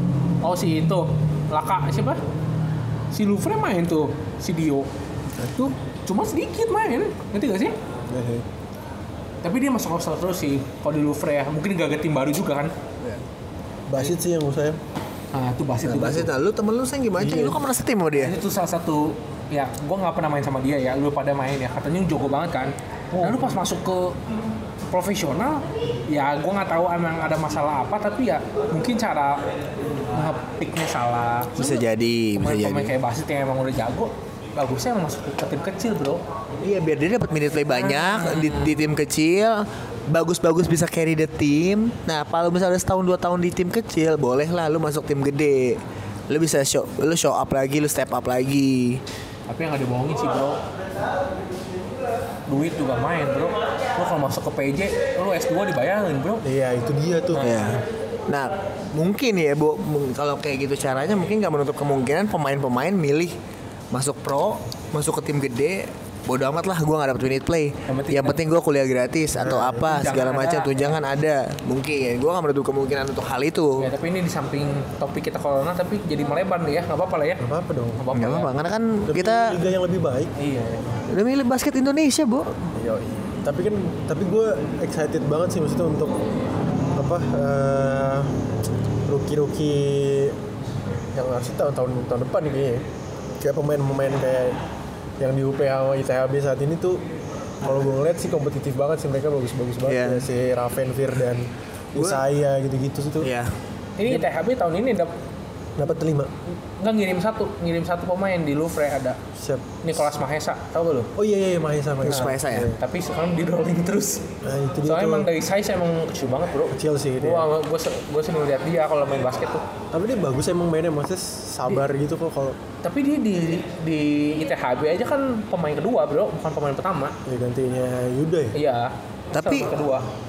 oh si itu laka siapa si Lufre main tuh si Dio itu cuma sedikit main ngerti gak sih Iya, tapi dia masuk roster terus sih kalau di Lufre ya mungkin gak ada tim baru juga kan Basit sih yang gue sayang. nah itu Basit Nah, itu Basit, nah, lu temen lu sayang gimana? Ceng? Lu kok merasa tim sama dia? itu salah satu ya gue nggak pernah main sama dia ya lu pada main ya katanya jago banget kan nah lu pas masuk ke profesional ya gue nggak tahu emang ada masalah apa tapi ya mungkin cara ngepicknya salah Bisa jadi, bisa jadi. pemain-pemain kayak Basit yang emang udah jago bagusnya emang masuk ke tim kecil bro Iya, biar dia dapat minute play banyak di, di tim kecil. Bagus-bagus bisa carry the team. Nah, kalau misalnya setahun dua tahun di tim kecil, boleh lah lu masuk tim gede. Lu bisa show, lu show up lagi, lu step up lagi. tapi yang gak dibohongin sih bro duit juga main bro lu kalau masuk ke PJ lu S2 dibayarin bro Iya, itu dia tuh. Ya. Nah, mungkin ya, Bu, mung- kalau kayak gitu caranya mungkin nggak menutup kemungkinan pemain-pemain milih masuk pro, masuk ke tim gede bodo amat lah gue nggak dapet minute play yang penting, gue kuliah gratis atau apa segala macam ada. tunjangan ada mungkin gue nggak menutup kemungkinan untuk hal itu Ya, tapi ini di samping topik kita corona tapi jadi melebar nih ya, nggak apa-apa lah ya. Gak apa-apa dong. Nggak nggak apa-apa. apa-apa karena kan Demi kita liga yang lebih baik. Iya. demi basket Indonesia bu Yoi. Tapi kan, tapi gue excited banget sih maksudnya untuk apa eh, rookie-rookie yang harus tahun-tahun tahun depan nih kayaknya. Kayak pemain-pemain kayak yang di UPH sama ITHB saat ini tuh kalau gue ngeliat sih kompetitif banget sih mereka bagus-bagus banget Iya. ya si Ravenvir dan Isaiah gitu-gitu sih tuh Iya Ini ITHB tahun ini dap- dapat lima nggak ngirim satu, ngirim satu pemain di Louvre ada siap Nicolas Mahesa, tahu gak lu? oh iya iya iya, Mahesa Mahesa Mahesa ya? Tapi sekarang di rolling terus. nah itu dia Soalnya tuh. emang dari size emang kecil banget bro. kecil sih gitu ya. dia Wah, gue gue sering lihat dia kalau main basket tuh. tapi dia bagus emang mainnya maksudnya sabar Iya. gitu kok kalau Tapi dia di di ITHB aja kan pemain kedua bro, bukan pemain pertama. ya gantinya Yuda ya Iya. Tapi- Pemain kedua.